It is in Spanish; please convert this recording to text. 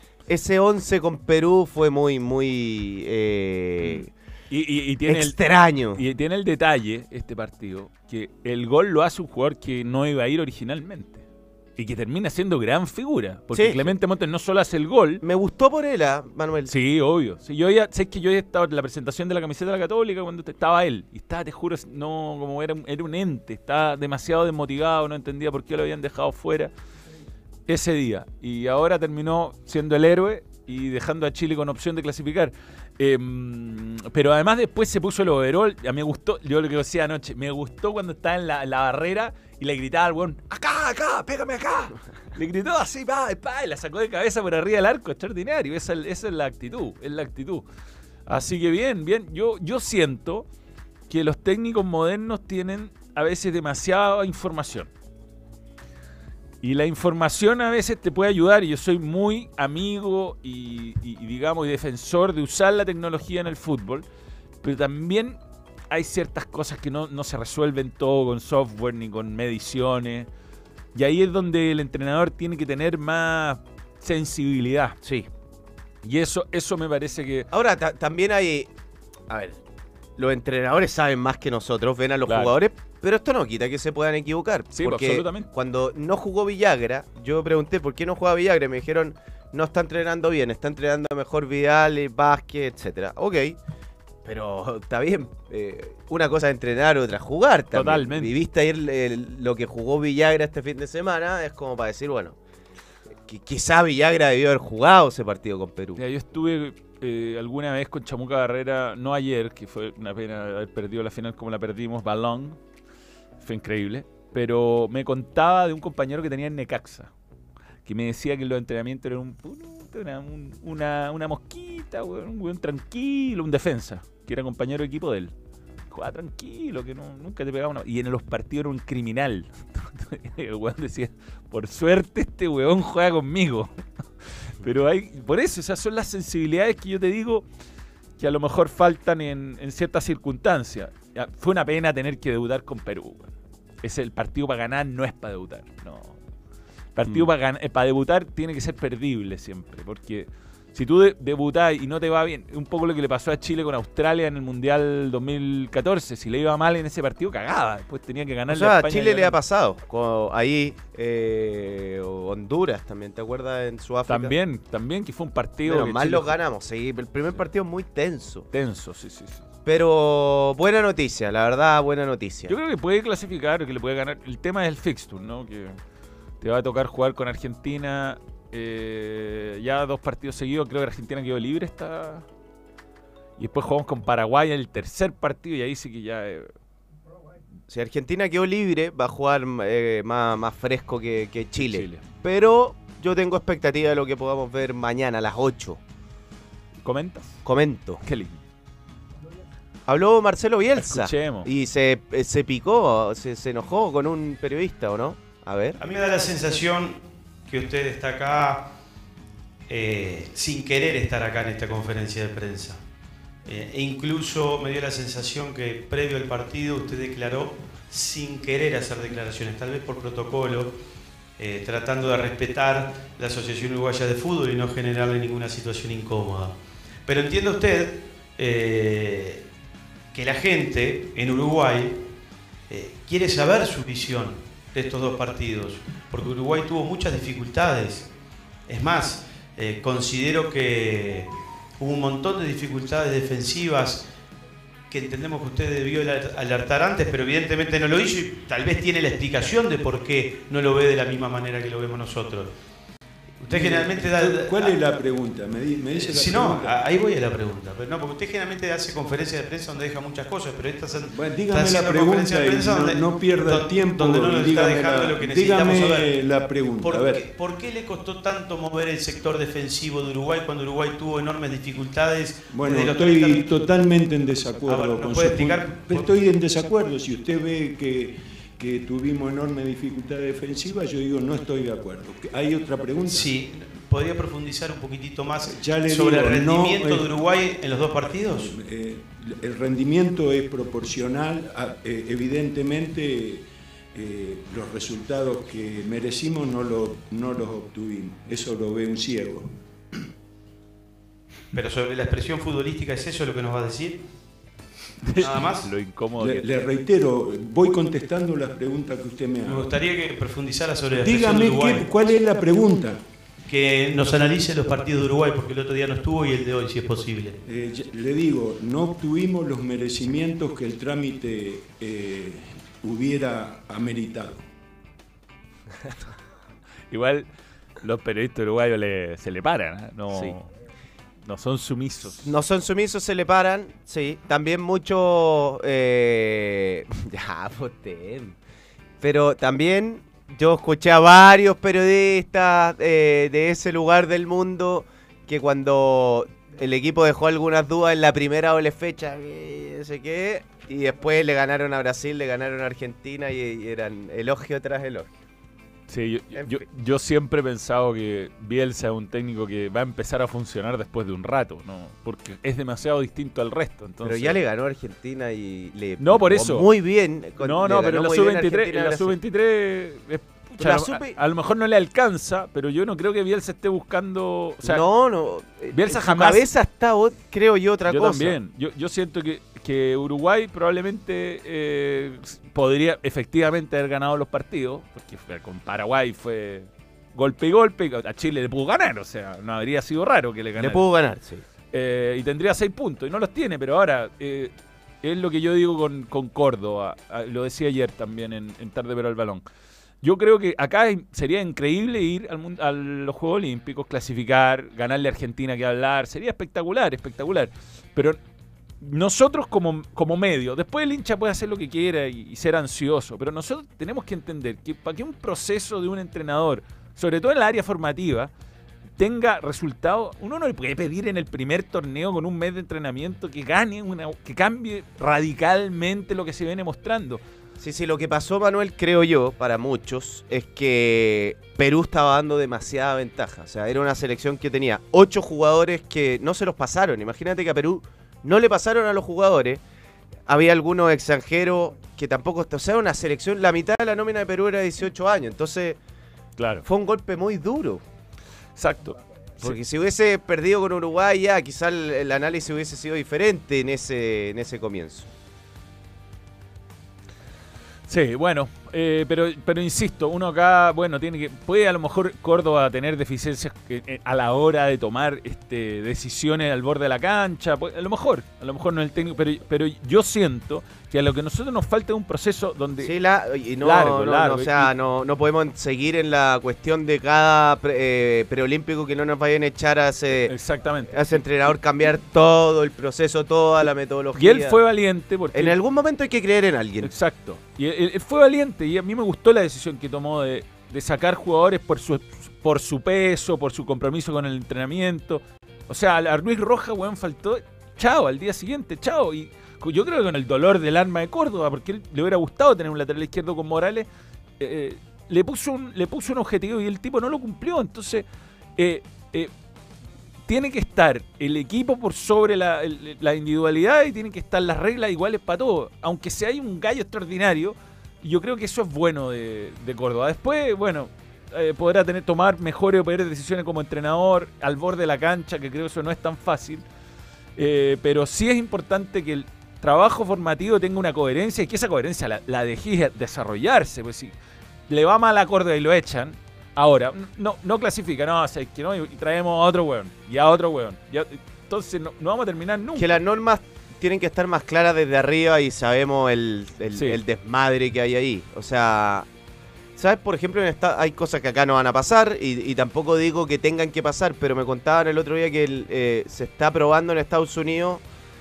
ese 11 con Perú fue muy, muy eh, y, y- y tiene el extraño. y tiene el detalle este partido que el gol lo hace un jugador que no iba a ir originalmente y que termina siendo gran figura porque Sí. Clemente Montes no solo hace el gol Me gustó por él, ah, Manuel. Sí, obvio. Sí, yo ya, sé que yo he estado en la presentación de la camiseta de la Católica cuando estaba él. Y estaba, te juro, no, como era un, era un ente. Estaba demasiado desmotivado, no entendía por qué lo habían dejado fuera ese día. Y ahora terminó siendo el héroe y dejando a Chile con opción de clasificar. Em, pero además después se puso el overall. A mí me gustó, yo lo que decía anoche, me gustó cuando estaba en la, barrera y le gritaba al weón, acá, acá, pégame acá. Le gritó así, pa, pa, y la sacó de cabeza por arriba del arco, extraordinario. Esa, es- esa es la actitud, es la actitud. Así que bien, bien. Yo, yo siento que los técnicos modernos tienen a veces demasiada información. Y la información a veces te puede ayudar, y yo soy muy amigo y, y- y, digamos, y defensor de usar la tecnología en el fútbol, pero también hay ciertas cosas que no, no se resuelven todo con software ni con mediciones. Y ahí es donde el entrenador tiene que tener más sensibilidad. Sí. Y eso, eso me parece que. Ahora, ta- también hay. A ver, los entrenadores saben más que nosotros, ven a los Claro. jugadores, pero esto no quita que se puedan equivocar. Sí, porque absolutamente. Cuando no jugó Villagra, yo pregunté por qué no juega Villagra y me dijeron, no está entrenando bien, está entrenando mejor Vidal, Vázquez, etcétera. Ok. Pero está bien, eh, una cosa es entrenar, otra es jugar también. Totalmente. Viviste ayer lo que jugó Villagra este fin de semana, es como para decir, bueno, qui- quizá Villagra debió haber jugado ese partido con Perú. Mira, yo estuve eh, alguna vez con Chamuca Barrera, no ayer, que fue una pena haber perdido la final como la perdimos, balón, fue increíble, pero me contaba de un compañero que tenía en Necaxa, que me decía que los entrenamientos eran un, una, un- una, mosquita, un weón tranquilo, un defensa, que era compañero de equipo de él. Jugaba tranquilo, que no- nunca te pegaba una... Y en los partidos era un criminal. El weón decía, por suerte este weón juega conmigo. Pero hay, por eso, esas son las sensibilidades que yo te digo que a lo mejor faltan en, en ciertas circunstancias. Fue una pena tener que debutar con Perú. Es el partido para ganar, no es para debutar. No. El partido Mm. para, gan- eh, para debutar tiene que ser perdible siempre. Porque si tú de- debutás y no te va bien, un poco lo que le pasó a Chile con Australia en el Mundial 2014. Si le iba mal en ese partido, cagaba. Después tenía que O ganar sea, a Chile le ha pasado. ahí, eh, Honduras también, ¿te acuerdas en Sudáfrica? También, también que fue un partido. Pero mal Chile lo ganamos, sí. El primer partido muy tenso. Tenso, sí, sí, sí. Pero buena noticia, la verdad, buena noticia. Yo creo que puede clasificar, que le puede ganar. El tema es el fixture, ¿no? Que te va a tocar jugar con Argentina eh, ya dos partidos seguidos. Creo que Argentina quedó libre esta. Y después jugamos con Paraguay en el tercer partido y ahí sí que ya. eh, Si Argentina quedó libre, va a jugar eh, más, más fresco que, que Chile. Chile. Pero yo tengo expectativa de lo que podamos ver mañana a las 8. ¿Comentas? Comento. Qué lindo. Habló Marcelo Bielsa. Escuchemos. Y se, eh, se picó, se, se enojó con un periodista, ¿o no? A ver. A mí me da la sensación que usted está acá eh, sin querer estar acá en esta conferencia de prensa. Eh, e incluso me dio la sensación que previo al partido usted declaró sin querer hacer declaraciones, tal vez por protocolo, eh, tratando de respetar la Asociación Uruguaya de Fútbol y no generarle ninguna situación incómoda. Pero entiende usted eh, que la gente en Uruguay eh, quiere saber su visión de estos dos partidos, porque Uruguay tuvo muchas dificultades. Es más, eh, considero que hubo un montón de dificultades defensivas que entendemos que usted debió aler- alertar antes, pero evidentemente no lo hizo y tal vez tiene la explicación de por qué no lo ve de la misma manera que lo vemos nosotros. Usted generalmente da... ¿Cuál es la pregunta? Me, di- me dice la Si no, pregunta. ahí voy a la pregunta. Pero no, porque usted generalmente hace conferencias de prensa donde deja muchas cosas, pero esta Bueno, está la pregunta de prensa no, donde- no pierda don- tiempo. Donde no nos está dígame dejando la, lo que necesitamos dígame saber. la pregunta. ¿Por, a ver, qué, por qué le costó tanto mover el sector defensivo de Uruguay cuando Uruguay tuvo enormes dificultades? bueno, estoy 30 totalmente en Ah, desacuerdo bueno, ¿nos con puede su explicar Estoy en desacuerdo. Si usted ve que, que tuvimos enorme dificultad defensiva, yo digo no estoy de acuerdo. ¿Hay otra pregunta? Sí, ¿podría profundizar un poquitito más Ya le sobre digo, el rendimiento eh, de Uruguay en los dos partidos? Eh, el rendimiento es proporcional, a- eh, evidentemente eh, los resultados que merecimos no, lo- no los obtuvimos, eso lo ve un ciego. Pero sobre la expresión futbolística, ¿es eso lo que nos va a decir? Nada más. Lo incómodo Le, que le reitero, voy contestando las preguntas que usted me Me haga. gustaría que profundizara sobre la Dígame de Uruguay. qué- cuál es la pregunta. Que nos analice los partidos de Uruguay, porque el otro día no estuvo y el de hoy, si es posible. Eh, le digo, no obtuvimos los merecimientos que el trámite eh, hubiera ameritado. Igual los periodistas uruguayos le- se le paran, ¿eh? no, Sí. No son sumisos. No son sumisos, se le paran. Sí. También mucho. eh, ya, voten. Pero también yo escuché a varios periodistas eh, de ese lugar del mundo que cuando el equipo dejó algunas dudas en la primera doble fecha, no sé qué, y después le ganaron a Brasil, le ganaron a Argentina y, y eran elogio tras elogio. Sí, yo, En yo- fin. yo siempre he pensado que Bielsa es un técnico que va a empezar a funcionar después de un rato, ¿no? Porque es demasiado distinto al resto. Entonces, Pero ya le ganó a Argentina y le No, por eso. Muy bien. con- No, no, pero en la muy bien a sub-23, Argentina en a la Brasil. sub-23 es- pucha, La a, sub- a- a lo mejor no le alcanza, pero yo no creo que Bielsa esté buscando... O sea, no, no. Bielsa en su jamás- cabeza está, creo yo, otra yo cosa. también. Yo, yo siento que, que Uruguay probablemente eh, podría efectivamente haber ganado los partidos, porque con Paraguay fue golpe y golpe, a Chile le pudo ganar, o sea, no habría sido raro que le ganara. Le pudo ganar, sí. Eh, y tendría seis puntos, y no los tiene, pero ahora eh, es lo que yo digo con, con Córdoba, ah, lo decía ayer también en, en Tarde pero al Balón. Yo creo que acá sería increíble ir al mun- a los Juegos Olímpicos, clasificar, ganarle a Argentina que hablar, sería espectacular, espectacular. Pero nosotros como, como medio, después el hincha puede hacer lo que quiera y, ser ansioso, pero nosotros tenemos que entender que para que un proceso de un entrenador, sobre todo en la área formativa, tenga resultado, uno no le puede pedir en el primer torneo con un mes de entrenamiento que gane, una, que cambie radicalmente lo que se viene mostrando. Sí, sí, lo que pasó, Manuel, creo yo, para muchos, es que Perú estaba dando demasiada ventaja. O sea, era una selección que tenía ocho jugadores que no se los pasaron. Imagínate que a Perú no le pasaron a los jugadores. Había algunos extranjeros que tampoco... O sea, una selección, la mitad de la nómina de Perú era de 18 años. Entonces, Claro. fue un golpe muy duro. Exacto. Porque si hubiese perdido con Uruguay ya, quizá el, el análisis hubiese sido diferente en ese, en ese comienzo. Sí, bueno, eh, pero, pero insisto, uno acá, bueno, tiene que. Puede a lo mejor Córdoba tener deficiencias que, eh, a la hora de tomar este, decisiones al borde de la cancha. puede- a lo mejor, a lo mejor no el técnico, pero, pero yo siento que a lo que nosotros nos falta es un proceso donde. Sí, la, y no, Largo, no, no, largo, o sea, y- no, no podemos seguir en la cuestión de cada pre- eh, preolímpico que no nos vayan a echar a ese, Exactamente. a ese entrenador cambiar todo el proceso, toda la metodología. Y él fue valiente porque. En algún momento hay que creer en alguien. Exacto. Y él, él fue valiente y a mí me gustó la decisión que tomó de, de sacar jugadores por su, por su peso, por su compromiso con el entrenamiento. O sea, a Luis Roja, weón, faltó. Chao, al día siguiente, chao. Y yo creo que con el dolor del alma de Córdoba, porque él le hubiera gustado tener un lateral izquierdo con Morales, eh, le, puso un, le puso un objetivo y el tipo no lo cumplió. Entonces, eh, eh, tiene que estar el equipo por sobre la, individualidad y tienen que estar las reglas iguales para todos. Aunque si hay un gallo extraordinario, yo creo que eso es bueno de, Córdoba. Después, bueno, eh, podrá tener, tomar mejores o peores decisiones como entrenador al borde de la cancha, que creo que eso no es tan fácil. Eh, pero sí es importante que el trabajo formativo tenga una coherencia y que esa coherencia la, la desarrollarse. Pues si le va mal a Córdoba y lo echan, ahora no, no clasifica, no, o sea, que no, y traemos a otro weón y a otro weón. y a- entonces no, no vamos a terminar nunca. Que las normas tienen que estar más claras desde arriba y sabemos el, el- Sí. el desmadre que hay ahí. O sea, ¿sabes? Por ejemplo, en esta, hay cosas que acá no van a pasar y, y tampoco digo que tengan que pasar, pero me contaban el otro día que el, eh, se está probando en Estados Unidos